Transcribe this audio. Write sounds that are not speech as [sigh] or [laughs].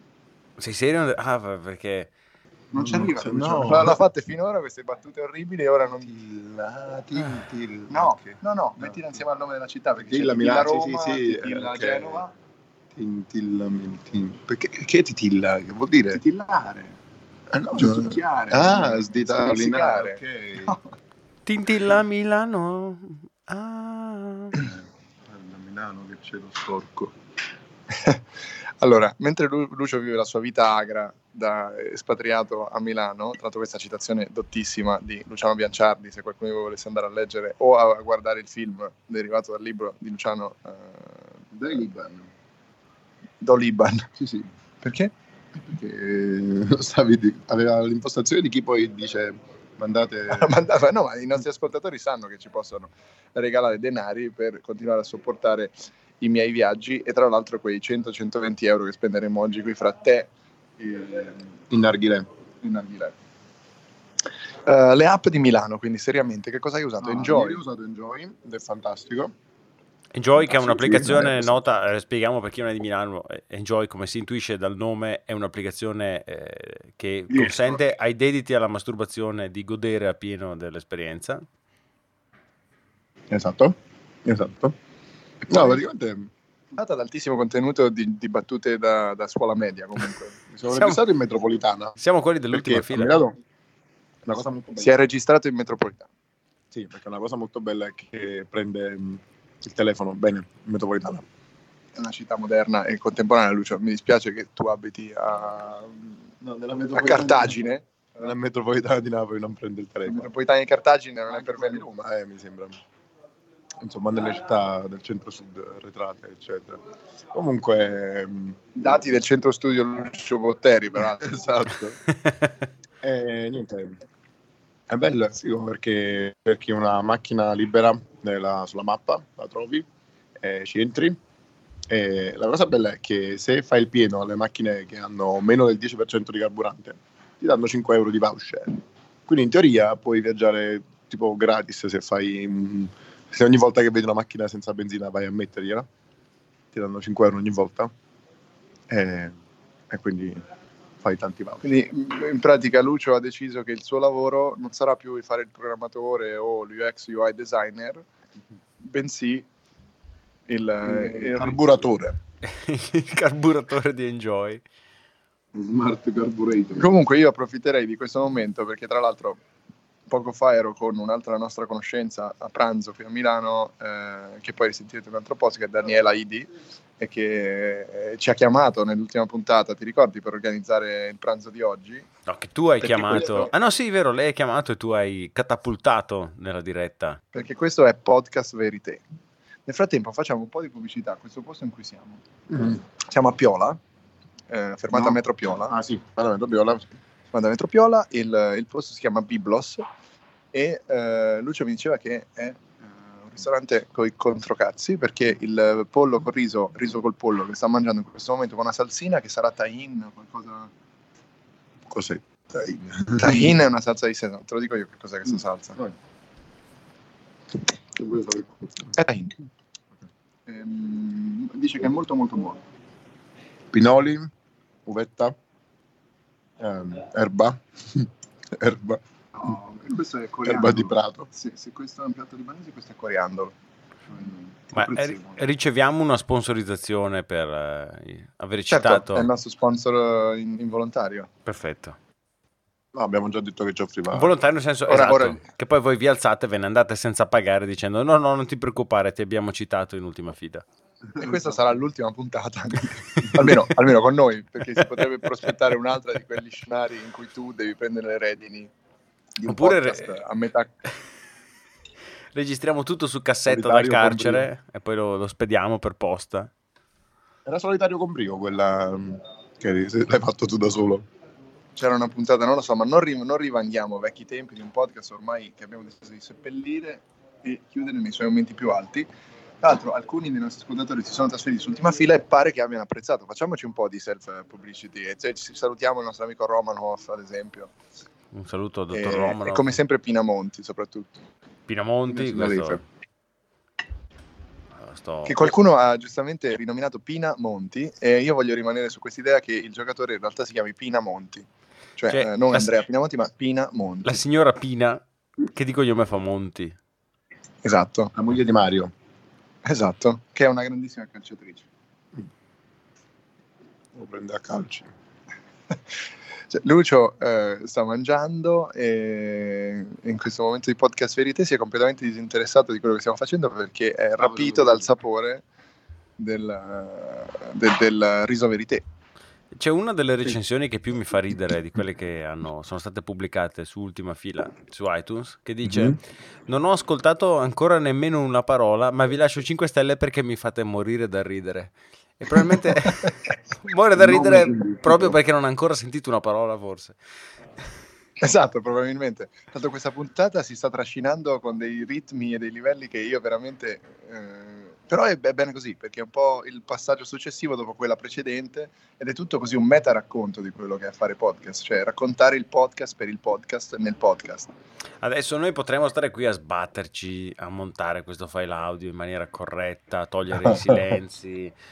Sei serio? Ah, va- perché... Non ci Non arriva. so, Lucio. no. La- l'ha fatte finora queste battute orribili e ora non... Titilla, Titilla. No, no, no, mettila insieme al nome della città perché Titilla, c'è Titilla Milano, sì, Roma, sì, sì, Titilla ok. Genova. Tintilla, mintin- Perché che è titilla? Che vuol dire? Titillare. Ah, no, Giochicchiare. Ah, sditarlinare. Masticare. ok. Tintilla a Milano. Ah. Guarda, Milano che c'è lo sporco. [laughs] allora, mentre Lu- Lucio vive la sua vita agra da espatriato a Milano, tra l'altro questa citazione dottissima di Luciano Bianciardi, se qualcuno di voi volesse andare a leggere o a guardare il film derivato dal libro di Luciano eh, Dai Liban. Doliban. Sì, sì. Perché? Perché eh, stavi di- aveva l'impostazione di chi poi dice mandate... [laughs] Mandava- no, ma i nostri ascoltatori sanno che ci possono regalare denari per continuare a sopportare i miei viaggi e tra l'altro quei 100-120 euro che spenderemo oggi qui fra te e, in narghilè. in Alghilè. Eh, le app di Milano, quindi seriamente, che cosa hai usato? Ah, Enjoy. ieri ho usato Enjoy, ed è fantastico. Enjoy che è Ah, Sì, un'applicazione sì, nota, eh, spieghiamo per chi non è di Milano, eh, Enjoy come si intuisce dal nome è un'applicazione eh, che Yes. consente ai dediti alla masturbazione di godere appieno dell'esperienza. Esatto, esatto. No, praticamente Data ad altissimo contenuto di, di battute da, da scuola media comunque. [laughs] mi sono Siamo- registrato in metropolitana. Siamo quelli Perché dell'ultima a fila. Milano una cosa molto bella. si è registrato in metropolitana. Sì, perché una cosa molto bella è che prende mh, il telefono bene in metropolitana. È una città moderna e contemporanea, Lucio. Mi dispiace che tu abiti a, No, nella a Cartagine. Nella metropolitana di Napoli non prende il La telefono. metropolitana di Cartagine non è per me di Roma, eh, mi sembra. Insomma, nelle città del centro-sud arretrate, eccetera. Comunque, mm, mh, Dati del centro studio Lucio Botteri, [laughs] peraltro. esatto. E Eh, niente, è bello sì, perché perché una macchina libera nella- sulla mappa, la trovi, eh, ci entri. E la cosa bella è che se fai il pieno alle macchine che hanno meno del 10% di carburante, ti danno 5 euro di voucher. Quindi in teoria puoi viaggiare tipo gratis se fai... mm, se ogni volta che vedi una macchina senza benzina vai a mettergliela, ti danno 5 euro ogni volta. E, e quindi fai tanti voucher. Quindi m- in pratica Lucio ha deciso che il suo lavoro non sarà più fare il programmatore o l'UX UI designer, bensì il, Eh, il carburatore. [laughs] Il carburatore di Enjoy. Smart Carburatore. Comunque io approfitterei di questo momento perché tra l'altro poco fa ero con un'altra nostra conoscenza a pranzo qui a Milano eh, che poi risentirete in un altro posto che è Daniela Idi e che eh, ci ha chiamato nell'ultima puntata, ti ricordi, per organizzare il pranzo di oggi? No, che tu hai Perché chiamato. questo- Ah no, sì, è vero, lei ha chiamato e tu hai catapultato nella diretta. Perché questo è Podcast Verité. Nel frattempo facciamo un po' di pubblicità a questo posto in cui siamo. Siamo a Piola, eh, fermata No. a Metro Piola. Ah sì, veramente Viola. Vado a Metropiola, il, il posto si chiama Biblos e eh, Lucio mi diceva che è eh, un ristorante con i controcazzi perché il pollo col riso, riso col pollo che sta mangiando in questo momento con una salsina che sarà tahin, qualcosa... Cos'è? Dai. [laughs] Tahin è una salsa di sesamo, te lo dico io che cos'è Mm. questa salsa. È tahin. Ehm, dice che è molto molto buono. Pinoli, uvetta, ehm, erba, [laughs] erba, No, questo è erba di prato. Se, questo è un piatto libanese, questo è coriandolo. Ma eh, riceviamo una sponsorizzazione per eh, aver Certo, citato. è il nostro sponsor eh, in- involontario. Perfetto. No, abbiamo già detto che Geoffrey va. Volontario nel senso Ah. Ora- esatto, ora- che poi voi vi alzate e ve ne andate senza pagare dicendo no no non ti preoccupare ti abbiamo citato in ultima fila. E Esatto. questa sarà [laughs] l'ultima puntata, [laughs] [laughs] almeno, almeno con noi, perché si potrebbe prospettare un'altra di quegli scenari in cui tu devi prendere le redini di un Oppure re- podcast a metà. [laughs] Registriamo tutto su cassetta dal Solitario carcere e poi lo, lo spediamo per posta. Era solitario con Brio quella mm, che se- l'hai fatto tu da solo. C'era una puntata, non lo so, ma non, ri- non rivanghiamo vecchi tempi di un podcast ormai che abbiamo deciso di seppellire e chiudere nei suoi momenti più alti. Tra l'altro alcuni dei nostri ascoltatori si sono trasferiti sull'ultima fila e pare che abbiano apprezzato. Facciamoci un po' di self-publicity. E cioè, ci salutiamo il nostro amico Romanhoff, ad esempio. Un saluto al E, dottor Romano. Eh, e come sempre Pinamonti, soprattutto. Pinamonti, come si questo... Sto... Che qualcuno ha giustamente rinominato Pina Monti e io voglio rimanere su quest'idea che il giocatore in realtà si chiami Pina Monti. Cioè, Cioè, eh, non la- Andrea Pina Monti, ma Pina Monti. La signora Pina, che dico io me fa Monti. Esatto, La moglie di Mario. esatto. Che è una grandissima calciatrice. Lo prende a calci. [laughs] Cioè, Lucio eh, sta mangiando e in questo momento di podcast verite si è completamente disinteressato di quello che stiamo facendo perché è rapito dal sapore del, del- del riso verité. C'è una delle recensioni che più mi fa ridere di quelle che hanno- sono state pubblicate su Ultima Fila su iTunes che dice Mhm. non ho ascoltato ancora nemmeno una parola ma vi lascio 5 stelle perché mi fate morire da ridere e probabilmente [laughs] muore da Il nome ridere del libro. proprio perché non ha ancora sentito una parola forse [laughs] Esatto, probabilmente. Tanto questa puntata si sta trascinando con dei ritmi e dei livelli che io veramente... eh, però è, è bene così, perché è un po' il passaggio successivo dopo quella precedente ed è tutto così un meta racconto di quello che è fare podcast, cioè raccontare il podcast per il podcast nel podcast. adesso noi potremmo stare qui a sbatterci a montare questo file audio in maniera corretta a togliere i silenzi